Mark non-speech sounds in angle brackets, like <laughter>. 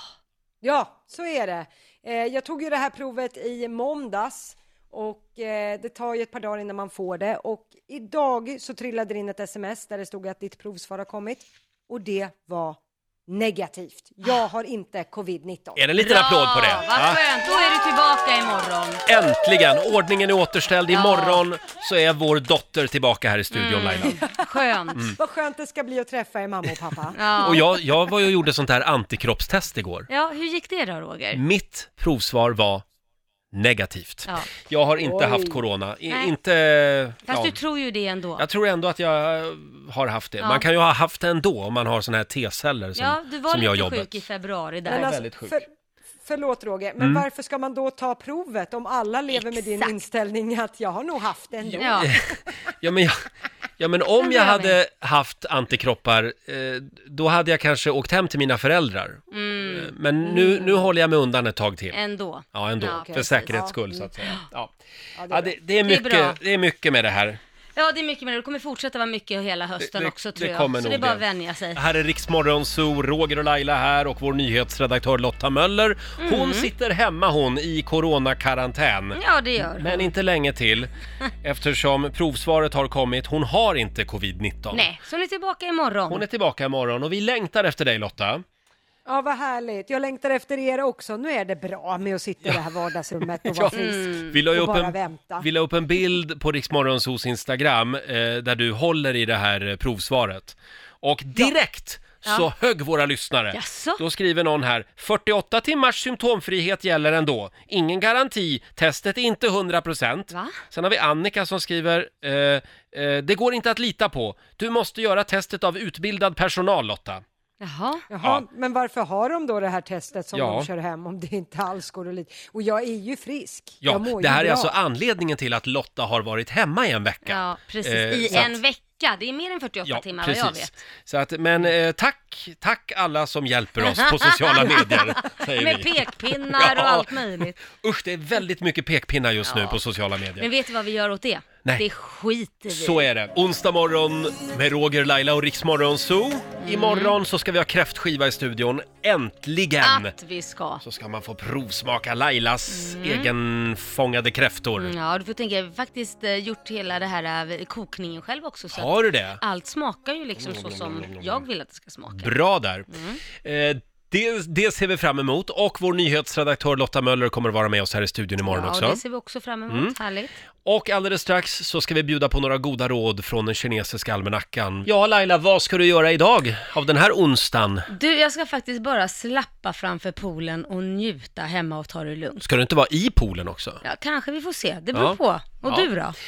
Ja, så är det. Eh, Jag tog ju det här provet i måndags och eh, det tar ju ett par dagar innan man får det och idag så trillade det in ett sms där det stod att ditt provsvar har kommit och det var negativt. Jag har inte covid-19. Är det en liten applåd på det? Ja, vad Ja. skönt. Då är du tillbaka <laughs> imorgon. Äntligen! Ordningen är återställd. Imorgon så är vår dotter tillbaka här i studion Mm. Laila. Skönt. Vad skönt det ska bli att träffa er mamma och <laughs> pappa. Ja. Mm. Och jag, jag var ju och gjorde sånt här antikroppstest igår. Mm, ja, hur gick det då, Roger? Mitt provsvar var negativt. Ja. Jag har inte Oj. haft corona. I, Nej. inte... Fast ja. du tror ju det ändå. Jag tror ändå att jag eh, har haft det. Ja. Man kan ju ha haft det ändå om man har såna här T-celler som, ja, du var som jag lite jobbar. sjuk i februari där. Jag var väldigt sjuk. alltså, För, förlåt Roger, men Mm. varför ska man då ta provet om alla lever med din inställning att jag har nog haft det ändå? Ja. <laughs> Ja, men jag... Ja, men om jag Men det är hade haft antikroppar, eh, då hade jag kanske åkt hem till mina föräldrar. Eh, Mm. Men nu, nu håller jag mig undan ett tag till. Ändå. Ja, ändå. Ja, för precis. säkerhets Ja. skull, så att säga. Ja. det är Ja, det, bra. det, är Det är mycket, det, bra. är mycket med det här. Ja, det är mycket men det kommer fortsätta vara mycket hela hösten Det- det- också det tror kommer jag. Så nog det är bara det. att vänja sig. Här är Riksmorgon Zoo, Roger och Laila här och vår nyhetsredaktör Lotta Möller. Hon Mm. sitter hemma hon i coronakarantän. Ja, det gör Men inte länge till eftersom provsvaret har kommit. Hon har inte covid-19. Nej, så ni är tillbaka imorgon. Hon är tillbaka imorgon och vi längtar efter dig Lotta. Ja, vad härligt. Jag längtar efter er också. Nu är det bra med att sitta i det här vardagsrummet <laughs> och vara frisk. Vi la ju och upp bara en, vänta. vi la upp en bild på Riksmorgonsos Instagram eh, där du håller i det här eh, provsvaret. Och direkt Ja. så högg våra lyssnare. Jaså? Då skriver någon här, 48 timmars symptomfrihet gäller ändå. Ingen garanti, testet är inte 100%. Va? Sen har vi Annika som skriver, eh, eh, det går inte att lita på. Du måste göra testet av utbildad personal Lotta. Jaha. Jaha, Ja. men varför har de då det här testet som Ja. de kör hem om det inte alls går att lita? Och jag är ju frisk. Ja, jag mår det ju här är bra. alltså anledningen till att Lotta har varit hemma i en vecka. Ja, precis. Eh, I så att- en vecka. Det är mer än 48 timmar vad jag vet. Så att, men eh, tack, tack alla som hjälper oss på <laughs> sociala medier, säger Med vi. <laughs> pekpinnar Ja. och allt möjligt. Usch, det är väldigt mycket pekpinnar just nu på sociala medier. Men vet du vad vi gör åt det? Nej. Det skiter vi i. Så är det. Onsdag morgon med Roger, Laila och Riksmorgon Zoo. Mm. Imorgon så ska vi ha kräftskiva i studion. Äntligen! Att vi ska. Så ska man få provsmaka Lailas Mm. egenfångade kräftor. Ja, du får tänka, jag har faktiskt eh, gjort hela det här eh, kokningen själv också. Så Har du att det? Allt smakar ju liksom så som jag vill att det ska smaka. Bra där. Mm. Eh, det, det ser vi fram emot och vår nyhetsredaktör Lotta Möller kommer att vara med oss här i studion imorgon Ja, också. och det ser vi också fram emot. Mm. Härligt. Och alldeles strax så ska vi bjuda på några goda råd från den kinesiska almanackan. Ja, Laila, vad ska du göra idag av den här onsdagen? Du, jag ska faktiskt bara slappa framför poolen och njuta hemma och ta det lugnt. Ska du inte vara i poolen också? Ja, kanske vi får se. Det beror Ja. på. Och Ja. du då?